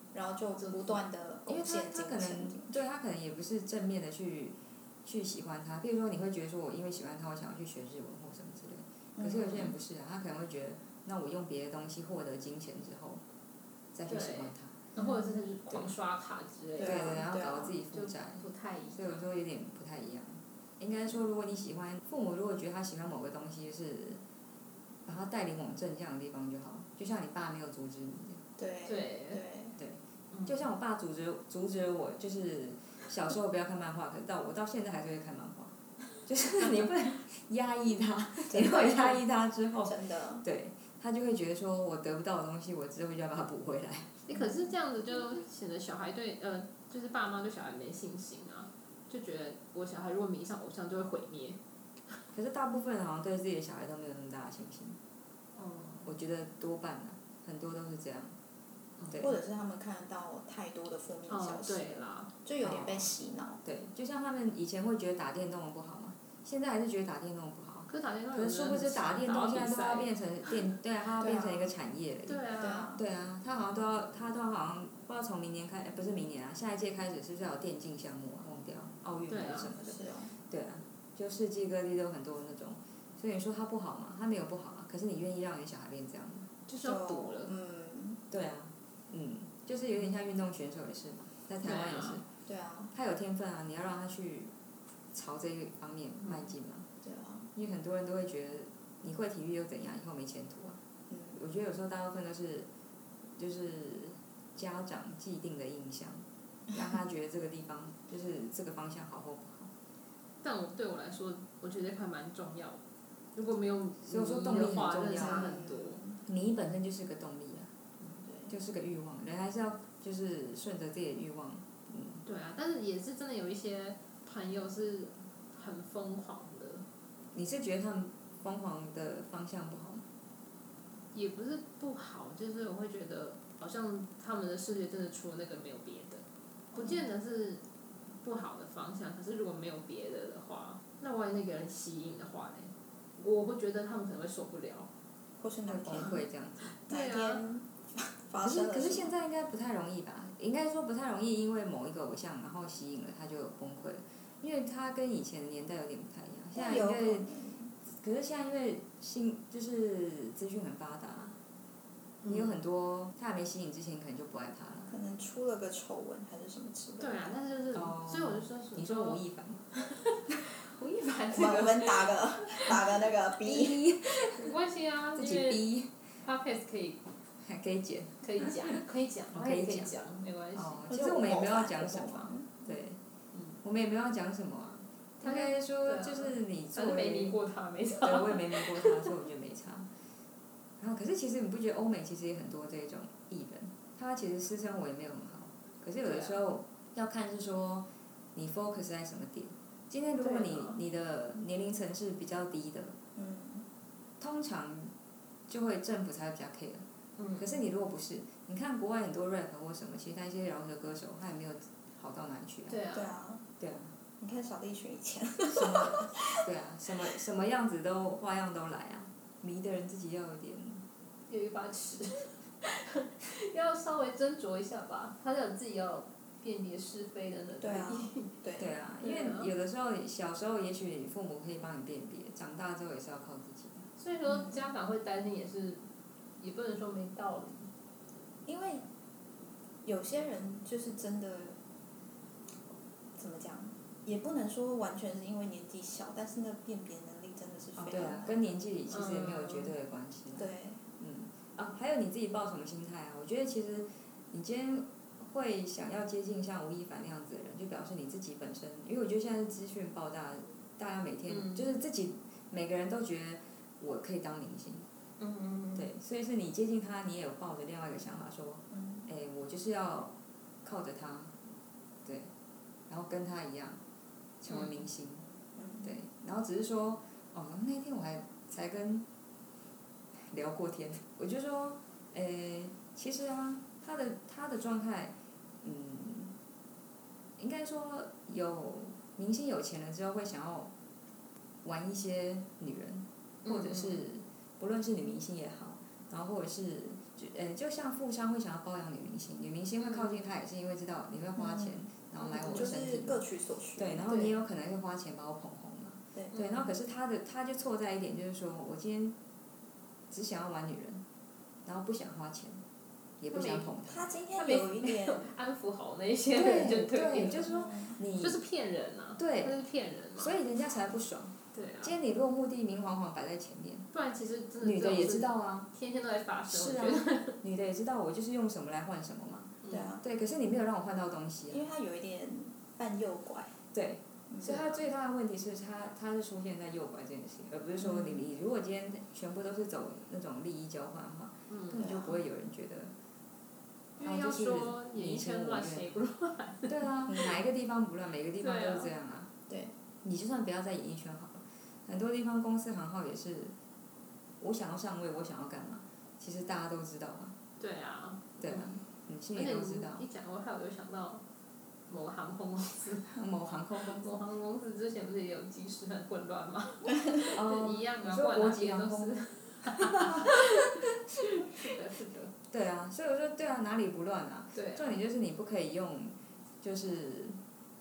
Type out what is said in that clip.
然后就不断的因为他贡献他金可钱能。对他可能也不是正面的去去喜欢他，比如说你会觉得说我因为喜欢他，我想要去学日文或什么之类的。可是有嗯些人不是啊，他可能会觉得，那我用别的东西获得金钱之后，再去喜欢他，或者是狂刷卡之类对的，对啊然后对啊搞得自己就负债，不太一所以我样。说有点不太一样。应该说，如果你喜欢父母，如果觉得他喜欢某个东西，就是把他带领往正向的地方就好。就像你爸没有阻止你这样，对对，嗯就像我爸阻止阻止我，就是小时候不要看漫画，可是到我到现在还是会看漫画。就是 你不能压抑他，你如果压抑他之后，真的，对他就会觉得说，我得不到的东西，我之后就要把它补回来。你可是这样子就显得小孩对呃，就是爸妈对小孩没信心啊，就觉得我小孩如果迷上偶像就会毁灭。可是大部分人好像对自己的小孩都没有那么大的信心，哦，我觉得多半啊，很多都是这样。对或者是他们看得到太多的负面消哦，息，对啦，就有点被洗脑。对，就像他们以前会觉得打电动不好嘛，现在还是觉得打电动不好。可是打电动可有是时殊候不很知强，打电动现在都要比赛。变成电，对啊，它要对啊变成一个产业了。对对啊，啊，对啊，它好像都要，它都好像不知道从明年开，哎不是明年啊，下一届开始是不是要有电竞项目啊？忘掉奥运对还啊是什么的。是哦，对啊，就世界各地都有很多那种，所以你说它不好嘛，它没有不好啊，可是你愿意让你小孩变这样吗？就是要赌了。嗯，对啊，嗯，就是有点像运动选手也是嘛，在台湾也是，对啊对啊，他有天分啊，你要让他去朝这一方面迈进嘛，对啊，因为很多人都会觉得你会体育又怎样，以后没前途啊。嗯，我觉得有时候大部分都是就是家长既定的印 象，让他觉得这个地方就是这个方向好或不好。但我对我来说，我觉得还蛮重要的。如果没有所以我说你动力的很话重真的要差啊很多。 你本身就是个动力啊，对，就是个欲望，人还是要就是顺着自己的欲望，嗯，对啊，但是也是真的有一些朋友是很疯狂的，你是觉得他们疯狂的方向不好吗？也不是不好，就是我会觉得好像他们的世界真的除了那个没有别的，不见得是不好的方向。可是如果没有别的的话，那万一那个人吸引的话呢？我会觉得他们可能会受不了。或是哪很崩天溃这样子。哪对啊天发可生是可了是什么现在应该不太容易吧？应该说不太容易，因为某一个偶像然后吸引了他就崩溃了，因为他跟以前的年代有点不太一样。现在有因可为能可是现在因为新就是资讯很发达，嗯嗯你有很多他还没吸引之前可能就不爱他了。可能出了个丑闻还是什么之类对的。啊，但是就是，哦所以我就说，你说吴亦凡，吴亦凡这我们我个们打个 打个那个 B，逼没关系啊，自因己为逼 podcast 可以还可以剪可以 讲，可以讲，哦可以可以讲，没关系。哦。我其觉实得我们也没有要模仿讲什我模么，啊仿对嗯，我们也没有要讲什么啊。他应该对说啊就是你作反正没为迷过他，没对，错。我也没迷过他，所以我觉得没差。然后，可是其实你不觉得欧美其实也很多这种艺人，他其实私生活也没有很好，可是有的啊时候要看是说你 focus 在什么点。今天如果对你啊你的年龄层是比较低的，嗯，通常就会政府才会比较 care。嗯可是你如果不是，你看国外很多 rap 或什么，其实他一些饶舌歌手他也没有好到哪里去啊。对对啊，啊，对啊，你看小栗旬以 前，什么对啊，什么什么样子都花样都来啊，迷的人自己要有点。有一把尺， 要稍微斟酌一下吧。他有自己要辨别是非的能力。对啊，对，对啊，因对啊为有的时候小时候也许你父母可以帮你辨别，长大之后也是要靠自己。所以说家长会担心也是，也不能说没道理。因为有些人就是真的怎么讲，也不能说完全是因为年纪小，但是那辨别能力真的是哦，非对常啊，难。跟年纪其实也没有绝对的关系啦。对，嗯，啊，还有你自己抱什么心态啊？我觉得其实你今天会想要接近像吴亦凡那样子的人，就表示你自己本身，因为我觉得现在是资讯爆炸，大家每天、嗯就是自己每个人都觉得我可以当明星，嗯，对，所以是你接近他，你也有抱着另外一个想法说，嗯，哎、我就是要靠着他，对，然后跟他一样成为明星，嗯，对，然后只是说，哦，那天我还才跟聊过天，我就说，哎、其实啊，他的他的状态，嗯，应该说有明星有钱了之后会想要玩一些女人，或者是不论是女明星也好，然后或者是就呃，就像富商会想要包养女明星，女明星会靠近他也是因为知道你会花钱，然后来我嗯就的身是体，各取所需。对，然后你也有可能会花钱把我捧红嘛，对对，然后可是他的他就错在一点，就是说我今天只想要玩女人，然后不想花钱，也不想捧她，他今天他没有一点，安抚好那些人就对，对就是说你就是骗人呐、啊，对他是骗人嘛，所以人家才不爽。对啊，今天你落目的明晃晃摆在前面，不然其实真的女的也知道，道啊，天天都在发生，是啊我觉得，女的也知道我就是用什么来换什么嘛。对啊，对，可是你没有让我换到东西、啊。因为他有一点半诱拐。对，嗯所以他最大的问题是他他是出现在诱拐这件事情，而不是说你嗯你如果今天全部都是走那种利益交换的话，根嗯，本就不会有人觉 得。因为要说演艺圈乱谁不乱，对啊，你哪一个地方不乱，每个地方嗯对啊都这样啊。对，你就算不要在演艺圈好了，很多地方公司行号也是，我想要上位，我想要干嘛，其实大家都知道啊，对啊，对啊，你心而里且都知你道。一讲我还有就想到某航空公司，哦某航空公司某航空公司之前不是也有机师很混乱吗？哦， 一样你啊，说不国然哪际边航都空是。 是的，是的，对啊，所以我说对啊，哪里不乱啊？对啊，重点就是你不可以用，就是